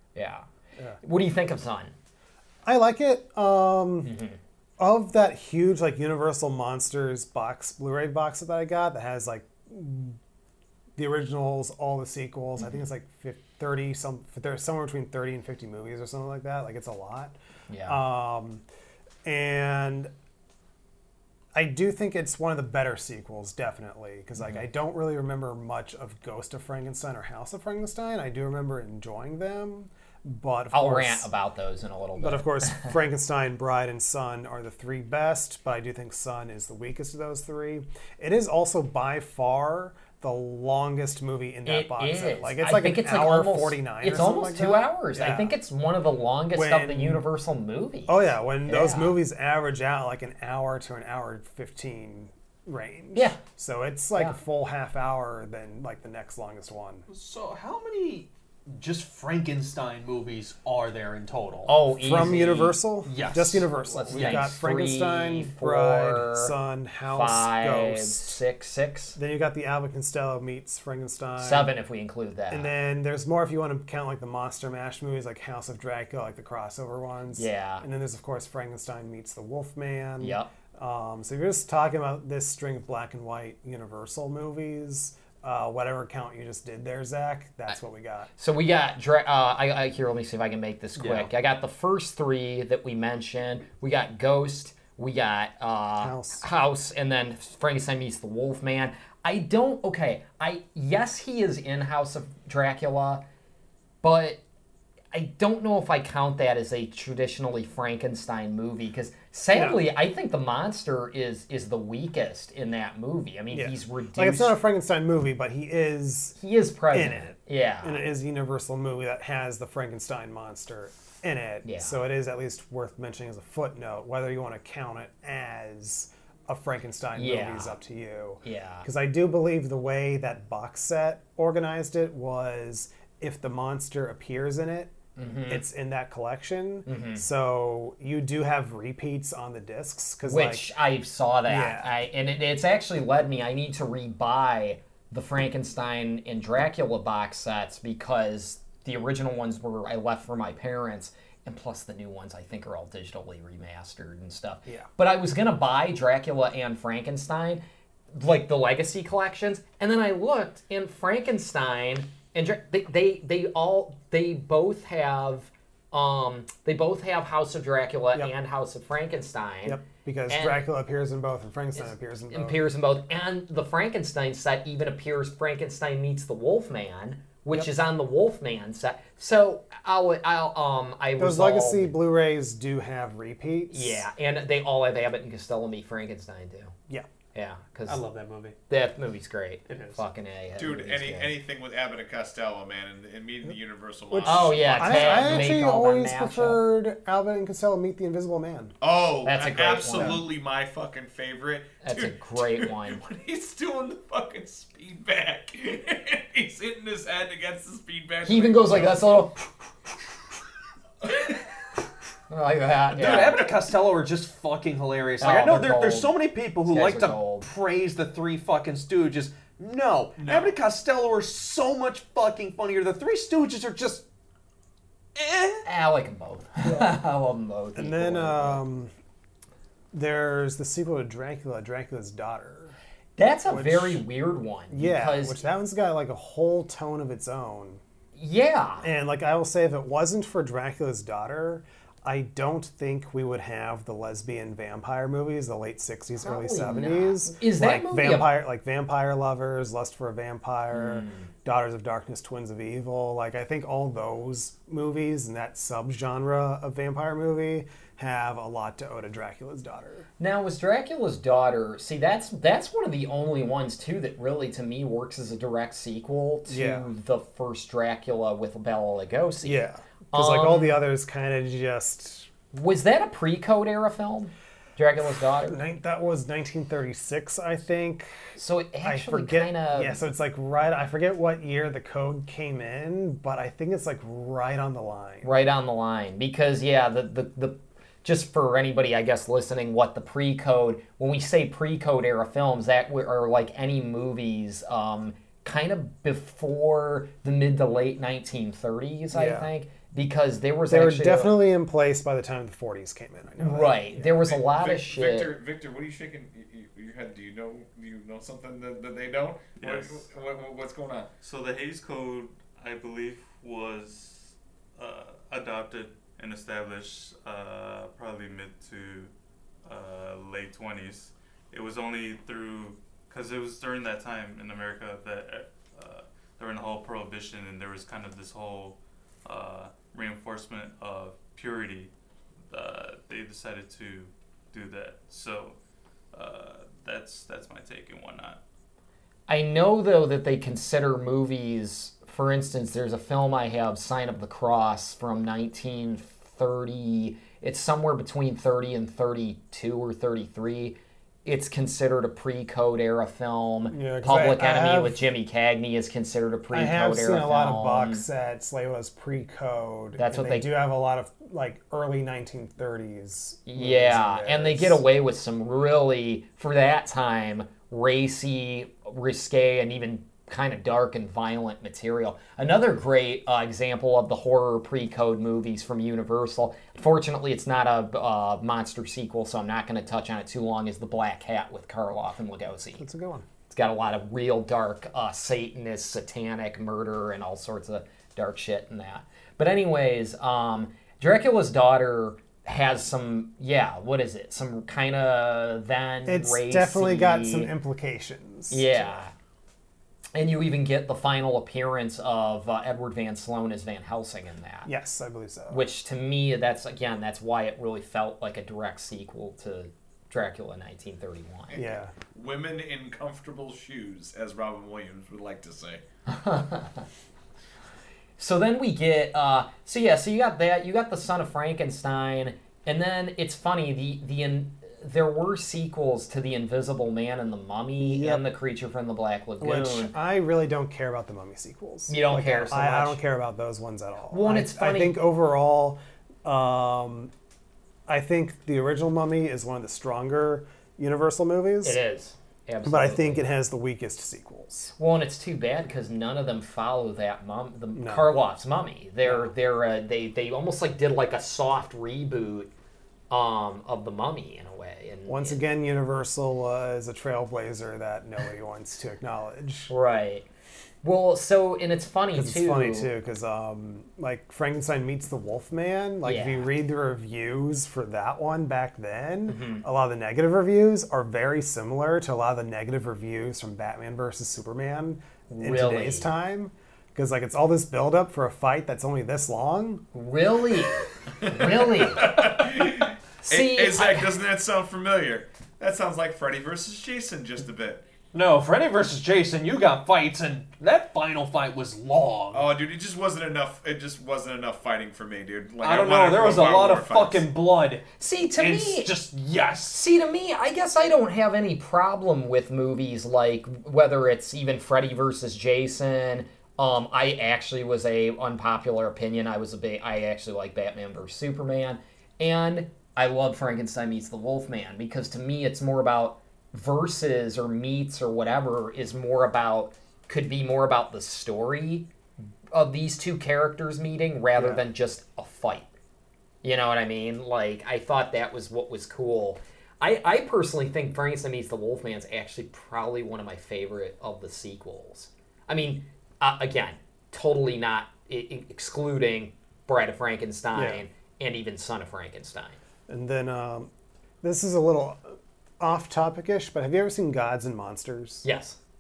yeah. Yeah. What do you think of Son? I like it. Um, Mm-hmm. Of that huge like Universal Monsters box, Blu-ray box that I got that has like the originals, all the sequels. I think it's like fif- thirty some. There's somewhere between thirty and fifty movies or something like that. Like it's a lot. Yeah, Um, and I do think it's one of the better sequels, definitely, because Mm-hmm. like I don't really remember much of Ghost of Frankenstein or House of Frankenstein. I do remember enjoying them, but of I'll course, rant about those in a little bit. but of course, Frankenstein, Bride, and Son are the three best. But I do think Son is the weakest of those three. It is also by far the longest movie in that It box is. set. Like it's I like think an it's like hour almost, forty nine. It's or almost like two that. hours. I think it's one of the longest of the Universal movies. Oh yeah, when those movies average out like an hour to an hour fifteen range. Yeah. So it's like Yeah. a full half hour than like the next longest one. So, how many just Frankenstein movies are there in total? Oh, From easy. Universal? Yes. Just Universal. Let's We've think. got Frankenstein, Three, Bride, four, Son, House, Five, Ghost. six, six, Then you got the Abbott Costello meets Frankenstein. seven if we include that. And then there's more if you want to count like the Monster Mash movies, like House of Dracula, like the crossover ones. Yeah. And then there's of course Frankenstein meets the Wolfman. Yep. Um, so if you're just talking about this string of black and white Universal movies, uh, whatever count you just did there, Zach, that's what we got. So we got uh, I, I here. Let me see if I can make this quick. Yeah. I got the first three that we mentioned. We got Ghost. We got uh, House. House, and then Frankenstein meets the Wolfman. I don't. Okay. I yes, he is in House of Dracula, but I don't know if I count that as a traditionally Frankenstein movie because sadly, I think the monster is is the weakest in that movie. I mean, Yeah. he's reduced. Like it's not a Frankenstein movie, but he is he is present. in it. Yeah. and it is a Universal movie that has the Frankenstein monster in it. Yeah. So it is at least worth mentioning as a footnote. Whether you want to count it as a Frankenstein Yeah. movie is up to you. Yeah. Because I do believe the way that box set organized it was if the monster appears in it, Mm-hmm. it's in that collection. So you do have repeats on the discs like Which I saw that, Yeah. I, and it, it's actually led me. I need to rebuy the Frankenstein and Dracula box sets because the original ones were I left for my parents, and plus the new ones I think are all digitally remastered and stuff. Yeah. But I was gonna buy Dracula and Frankenstein, like the Legacy collections, and then I looked, and Frankenstein and Dra- they they, they all they both have. Um, they both have House of Dracula Yep. and House of Frankenstein Yep, because And- Dracula appears in both and Frankenstein appears in both. appears in both, and the Frankenstein set even appears Frankenstein meets the Wolfman, which Yep. is on the Wolfman set. So I'll, I'll um I Those resolved- legacy Blu-rays do have repeats. yeah, and they all have Abbott and Costello meet Frankenstein too. Yeah. Yeah, because I love that movie. that movie's great. It is. fucking a. Dude, any good. anything with Abbott and Costello, man, and, and meeting the Universal Which- Oh yeah, I, I actually always preferred Abbott and Costello meet the Invisible Man. Oh, That's a great one. absolutely my fucking favorite. That's a Dude, great one. When he's doing the fucking speed bag, he's hitting his head against the speed bag. He even goes like that's a little. like that. Dude, yeah. Abbott and Costello are just fucking hilarious. Like Oh, I know there, there's so many people who like to gold. praise the three fucking Stooges. No, Abbott and Costello are so much fucking funnier. The Three Stooges are just. Eh. I like them both. I love them both. And then um, there's the sequel to Dracula, Dracula's Daughter. That's a which- very weird one. Yeah, because which that one's got like a whole tone of its own. yeah, And like I will say, if it wasn't for Dracula's Daughter, I don't think we would have the lesbian vampire movies, the late '60s, early '70s. not. Is that like movie a- vampire, like Vampire Lovers, Lust for a Vampire, Hmm. Daughters of Darkness, Twins of Evil? Like I think all those movies and that subgenre of vampire movie have a lot to owe to Dracula's Daughter. Now, was Dracula's daughter? See, that's that's one of the only ones too that really, to me, works as a direct sequel to Yeah. the first Dracula with Bela Lugosi. Yeah, because like all Um, the others kind of just. Was that a pre-code era film? Dracula's daughter. That was 1936, I think. So it I actually forget. kind of Yeah, so it's like right. I forget what year the code came in, but I think it's like right on the line. right on the line because yeah, the the, the just for anybody I guess listening, what the pre-code when we say pre-code era films that are like any movies. Um, kind of before the mid to late 1930s, I Yeah. think, because there was They were actually a- definitely in place by the time the 40s came in. I know. that. Right. There was a lot Vic- of shit. Victor, Victor, what are you shaking y- y- your head? Do you know? Do you know something that, that they don't? Yes. What, what, what's going on? So the Hays Code, I believe, was uh, adopted and established uh, probably mid to uh, late twenties. It was only through because it was during that time in America that uh, during the whole prohibition and there was kind of this whole uh, reinforcement of purity. Uh, they decided to do that. So uh, that's that's my take and whatnot. I know though that they consider movies. For instance, there's a film I have, Sign of the Cross, from 1930. It's somewhere between 30 and 32 or 33. It's considered a pre-code era film. Yeah, Public I- I Enemy have- with Jimmy Cagney is considered a pre-code era film. I have seen a lot of box sets. It was pre-code. That's and what they, they- do have a lot of like early 1930s. movies Yeah, and they get away with some really, for that time, racy, risque, and even kind of dark and violent material. Another great uh, example of the horror pre-code movies from Universal. Fortunately, it's not a uh, monster sequel, so I'm not going to touch on it too long. Is the Black Cat with Karloff and Lugosi? That's a good one. It's got a lot of real dark uh, Satanist, satanic murder, and all sorts of dark shit in that. But anyways, um, Dracula's daughter has some, yeah, what is it? Some kind of then It's racy, definitely got some implications. yeah. And you even get the final appearance of uh, Edward Van Sloan as Van Helsing in that. Yes, I believe so. Which to me, that's again, that's why it really felt like a direct sequel to Dracula 1931. Yeah. Women in comfortable shoes, as Robin Williams would like to say. So then we get uh so yeah, so you got that, you got the son of Frankenstein, and then it's funny, the the in, there were sequels to The Invisible Man and the Mummy Yep. and The Creature from the Black Lagoon. Which I really don't care about the Mummy sequels. You don't care so I, I don't care about those ones at all. Well, and I, it's funny- I think overall, um, I think the original Mummy is one of the stronger Universal movies. it is. Absolutely. But I think it has the weakest sequels. Well, and it's too bad because none of them follow that mum, the No. Karloff's mummy. They're they're uh, they they almost like did like a soft reboot um, of the mummy in a way. And Once and- again, Universal was a trailblazer that nobody wants to acknowledge. right? Well, so and it's funny too. It's funny too because um, like Frankenstein meets the Wolfman. Like if you read the reviews for that one back then, Mm-hmm. a lot of the negative reviews are very similar to a lot of the negative reviews from Batman versus Superman in Really? today's time. Because like it's all this buildup for a fight that's only this long. Really, really. See, hey, hey, Zach, I- doesn't that sound familiar? That sounds like Freddy versus Jason just a bit. No, Freddy versus Jason, you got fights, and that final fight was long. Oh, dude, it just wasn't enough. It just wasn't enough fighting for me, dude. Like, I don't wanted know. There was a lot of fights. fucking blood. see to It's me, just yes. See, to me, I guess I don't have any problem with movies like whether it's even Freddy versus Jason. Um, I actually was a unpopular opinion. I was a big. I actually like Batman versus Superman, and I love Frankenstein meets the Wolfman because to me, it's more about verses or meets or whatever is more about could be more about the story of these two characters meeting rather Yeah. than just a fight. You know what I mean? Like I thought that was what was cool. I, I personally think Frankenstein meets the Wolfman's actually probably one of my favorite of the sequels. I mean, uh, again, totally not I- excluding Bride of Frankenstein and even Son of Frankenstein. And then um, this is a little off topic-ish, but have you ever seen Gods and Monsters? Yes.